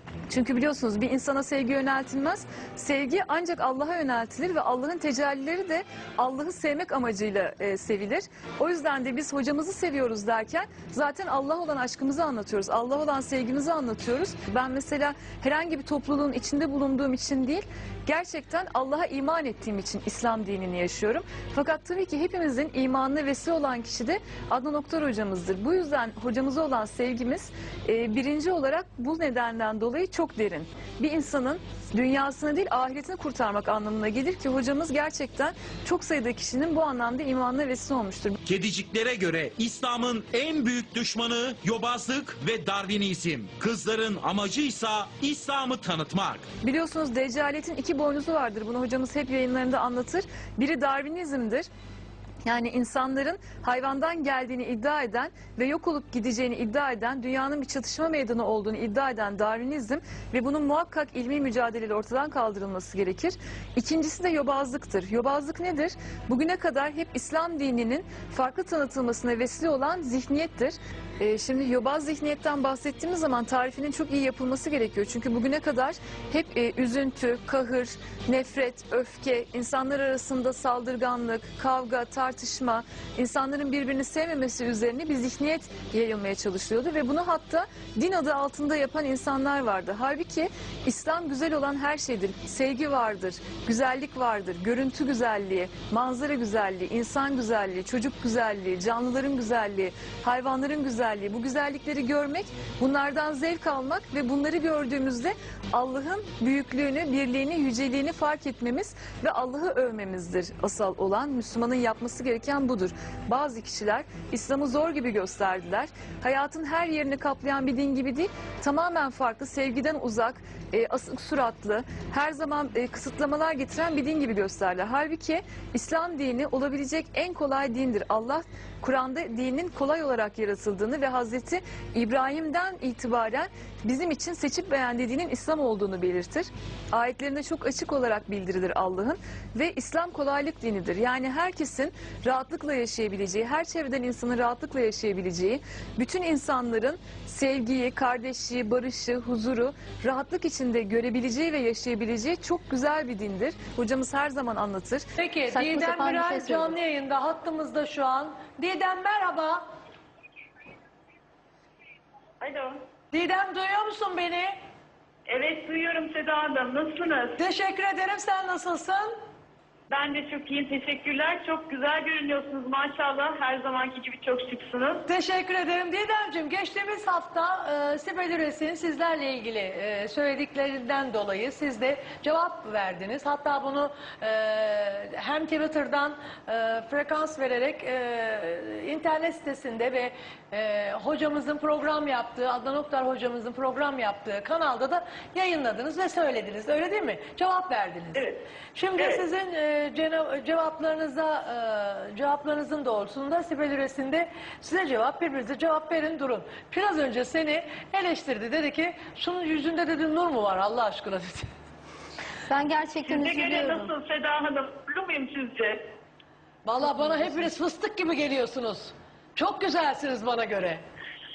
Çünkü biliyorsunuz bir insana sevgi yöneltilmez. Sevgi ancak Allah'a yöneltilir ve Allah'ın tecellileri de Allah'ı sevmek amacıyla e, sevilir. O yüzden de biz hocamızı seviyoruz derken zaten Allah olan aşkımızı anlatıyoruz. Allah olan sevgimizi anlatıyoruz. Ben mesela herhangi bir topluluğun içinde bulunduğum için değil, gerçekten Allah'a iman ettiğim için İslam dinini yaşıyorum. Fakat tabii ki hepimizin imanına vesile olan kişi de Adnan Oktar hocamızdır. Bu yüzden hocamıza olan sevgimiz e, birinci olarak bu nedenden dolayı çok derin. Bir insanın dünyasını değil ahiretini kurtarmak anlamına gelir ki hocamız gerçekten çok sayıda kişinin bu anlamda imanına vesile olmuştur. Kediciklere göre İslam'ın en büyük düşmanı yobazlık ve Darwinizm. Kızların amacıysa İslam'ı tanıtmak. Biliyorsunuz Deccaliyetin iki boynuzu vardır. Bunu hocamız hep yayınlarında anlatır. Biri Darwinizmdir. Yani insanların hayvandan geldiğini iddia eden ve yok olup gideceğini iddia eden, dünyanın bir çatışma meydanı olduğunu iddia eden Darwinizm ve bunun muhakkak ilmi mücadeleyle ortadan kaldırılması gerekir. İkincisi de yobazlıktır. Yobazlık nedir? Bugüne kadar hep İslam dininin farklı tanıtılmasına vesile olan zihniyettir. Ee, şimdi yobaz zihniyetten bahsettiğimiz zaman tarifinin çok iyi yapılması gerekiyor. Çünkü bugüne kadar hep e, üzüntü, kahır, nefret, öfke, insanlar arasında saldırganlık, kavga, tartışma, insanların birbirini sevmemesi üzerine bir zihniyet yayılmaya çalışıyordu ve bunu hatta din adı altında yapan insanlar vardı. Halbuki İslam güzel olan her şeydir. Sevgi vardır, güzellik vardır, görüntü güzelliği, manzara güzelliği, insan güzelliği, çocuk güzelliği, canlıların güzelliği, hayvanların güzelliği. Bu güzellikleri görmek, bunlardan zevk almak ve bunları gördüğümüzde Allah'ın büyüklüğünü, birliğini, yüceliğini fark etmemiz ve Allah'ı övmemizdir asıl olan. Müslümanın yapması gereken budur. Bazı kişiler İslam'ı zor gibi gösterdiler. Hayatın her yerini kaplayan bir din gibi değil, tamamen farklı, sevgiden uzak, e, asık suratlı, her zaman e, kısıtlamalar getiren bir din gibi gösterdiler. Halbuki İslam dini olabilecek en kolay dindir. Allah Kur'an'da dinin kolay olarak yaratıldığını ve Hazreti İbrahim'den itibaren bizim için seçip beğendiği dinin İslam olduğunu belirtir. Ayetlerinde çok açık olarak bildirilir Allah'ın ve İslam kolaylık dinidir. Yani herkesin rahatlıkla yaşayabileceği, her çevreden insanın rahatlıkla yaşayabileceği, bütün insanların sevgiyi, kardeşliği, barışı, huzuru rahatlık içinde görebileceği ve yaşayabileceği çok güzel bir dindir. Hocamız her zaman anlatır. Peki Saçma Didem Müren şey canlı yayında hattımızda şu an. Didem merhaba. Alo. Didem duyuyor musun beni? Evet duyuyorum Seda Hanım. Nasılsınız? Teşekkür ederim sen nasılsın? Ben de çok iyiyim. Teşekkürler. Çok güzel görünüyorsunuz maşallah. Her zamanki gibi çok şıksınız. Teşekkür ederim Didemciğim. Geçtiğimiz hafta e, Sibel Üres'in sizlerle ilgili e, söylediklerinden dolayı siz de cevap verdiniz. Hatta bunu e, hem Twitter'dan e, frekans vererek e, internet sitesinde ve e, hocamızın program yaptığı, Adnan Oktar hocamızın program yaptığı kanalda da yayınladınız ve söylediniz. Öyle değil mi? Cevap verdiniz. Evet. Şimdi Evet. sizin e, cevaplarınıza e, cevaplarınızın doğrultusunda Sibel Üres'inde size cevap birbirinize cevap verin durun. Biraz önce seni eleştirdi dedi ki şunun yüzünde dedi nur mu var Allah aşkına dedi. Ben gerçekten Size göre üzülüyorum. nasıl Seda Hanım? Mutlu muyum sizce? Vallahi bana hepiniz fıstık gibi geliyorsunuz. Çok güzelsiniz bana göre.